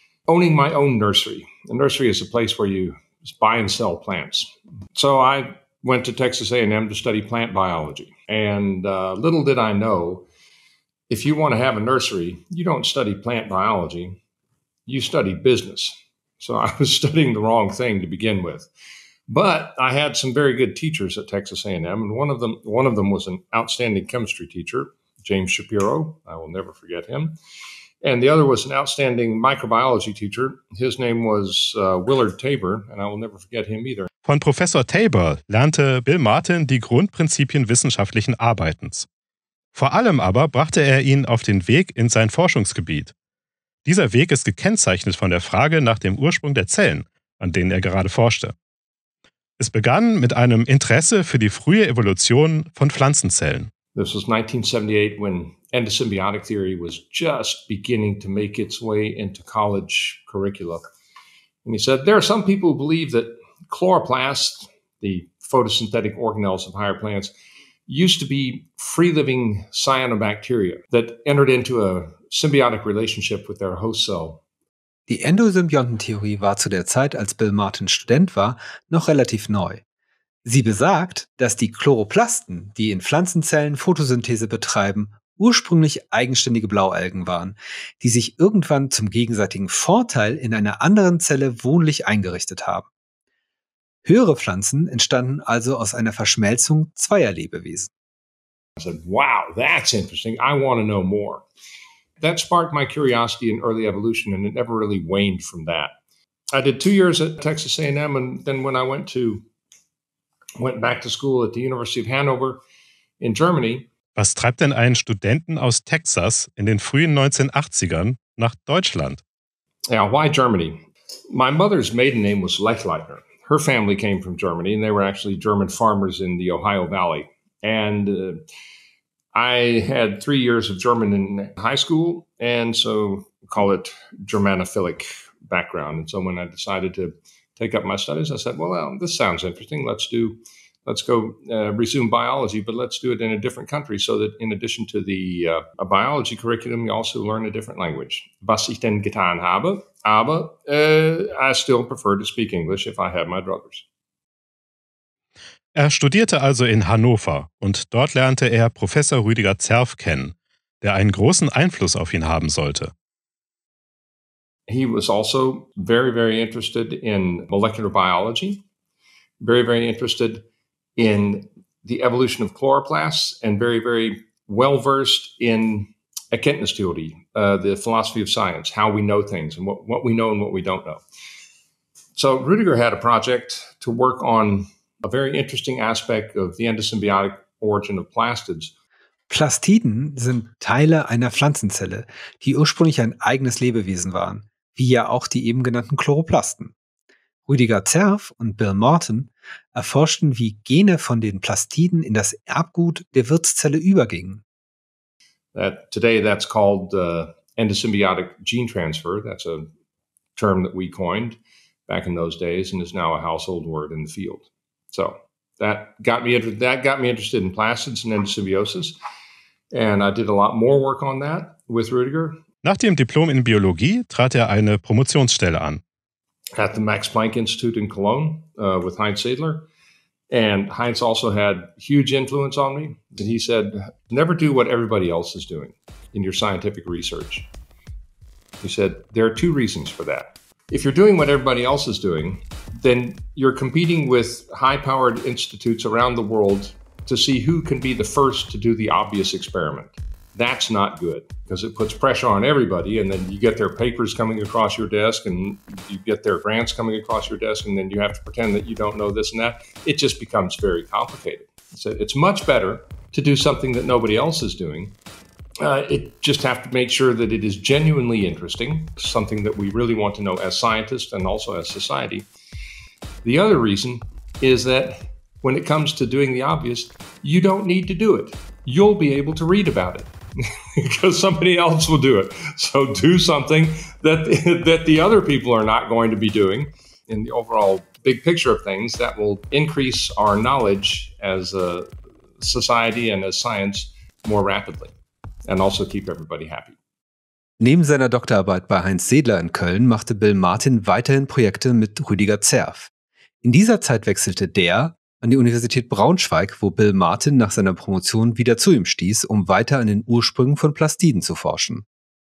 owning my own nursery. A nursery is a place where you buy and sell plants. So I went to Texas A&M to study plant biology. And uh, little did I know, if you want to have a nursery, you don't study plant biology, you study business. So I was studying the wrong thing to begin with. But I had some very good teachers at Texas A&M, and one of them one of them was an outstanding chemistry teacher, James Shapiro. I will never forget him. And the other was an outstanding microbiology teacher. His name was uh, Willard Tabor, and I will never forget him either. Von Professor Tabor lernte Bill Martin die Grundprinzipien wissenschaftlichen Arbeitens. Vor allem aber brachte er ihn auf den Weg in sein Forschungsgebiet. Dieser Weg ist gekennzeichnet von der Frage nach dem Ursprung der Zellen, an denen er gerade forschte. Es begann mit einem Interesse für die frühe Evolution von Pflanzenzellen. This was 1978 when endosymbiotic theory was just beginning to make its way into college curricula. And he said there are some people who believe that chloroplasts, the photosynthetic organelles of higher plants, used to be free living cyanobacteria that entered into a symbiotic relationship with their host cell. Die Endosymbiontentheorie war zu der Zeit, als Bill Martin Student war, noch relativ neu. Sie besagt, dass die Chloroplasten, die in Pflanzenzellen Photosynthese betreiben, ursprünglich eigenständige Blaualgen waren, die sich irgendwann zum gegenseitigen Vorteil in einer anderen Zelle wohnlich eingerichtet haben. Höhere Pflanzen entstanden also aus einer Verschmelzung zweier Lebewesen. I said, wow, that's interesting. I want to know more. That sparked my curiosity in early evolution, and it never really waned from that. I did two years at Texas A&M, and then when I went to went back to school at the University of Hanover in Germany. Was treibt denn einen Studenten aus Texas in den frühen 1980ern nach Deutschland? Yeah, why Germany? My mother's maiden name was Lechleitner. Her family came from Germany, and they were actually German farmers in the Ohio Valley. And uh, I had three years of German in high school, and so call it Germanophilic background. And so when I decided to take up my studies. I said, well, well this sounds interesting. Let's do, let's go uh, resume biology, but let's do it in a different country so that in addition to the uh, biology curriculum, you also learn a different language. Was ich denn getan habe, aber uh, I still prefer to speak English if I have my druthers. Er studierte also in Hannover und dort lernte er Professor Rüdiger Zerf kennen, der einen großen Einfluss auf ihn haben sollte. He was also very, very interested in molecular biology, very, very interested in the evolution of chloroplasts, and very, very well versed in erkenntnistheory, uh, the philosophy of science, how we know things and what, what we know and what we don't know. So Rudiger had a project to work on a very interesting aspect of the endosymbiotic origin of plastids. Plastiden sind Teile einer Pflanzenzelle, die ursprünglich ein eigenes Lebewesen waren. wie ja auch die eben genannten Chloroplasten. Rüdiger Zerf und Bill Morton erforschten, wie Gene von den Plastiden in das Erbgut der Wirtszelle übergingen. That today that's called uh, endosymbiotic gene transfer. That's a term that we coined back in those days and is now a household word in the field. So that got me that got me interested in plastids and endosymbiosis, and I did a lot more work on that with Rudiger. Nach dem Diplom in Biologie trat er eine Promotionsstelle an. At the Max Planck Institute in Cologne uh, with Heinz Sedler. And Heinz also had huge influence on me. And he said, never do what everybody else is doing in your scientific research. He said, there are two reasons for that. If you're doing what everybody else is doing, then you're competing with high powered institutes around the world to see who can be the first to do the obvious experiment. That's not good because it puts pressure on everybody. And then you get their papers coming across your desk and you get their grants coming across your desk, and then you have to pretend that you don't know this and that. It just becomes very complicated. So it's much better to do something that nobody else is doing. Uh, it just have to make sure that it is genuinely interesting, something that we really want to know as scientists and also as society. The other reason is that when it comes to doing the obvious, you don't need to do it. You'll be able to read about it. because somebody else will do it. So do something that that the other people are not going to be doing in the overall big picture of things that will increase our knowledge as a society and as science more rapidly and also keep everybody happy. Neben seiner Doktorarbeit bei Heinz Sedler in Köln machte Bill Martin weiterhin Projekte mit Rüdiger Zerf. In dieser Zeit wechselte der, an die Universität Braunschweig, wo Bill Martin nach seiner Promotion wieder zu ihm stieß, um weiter an den Ursprüngen von Plastiden zu forschen.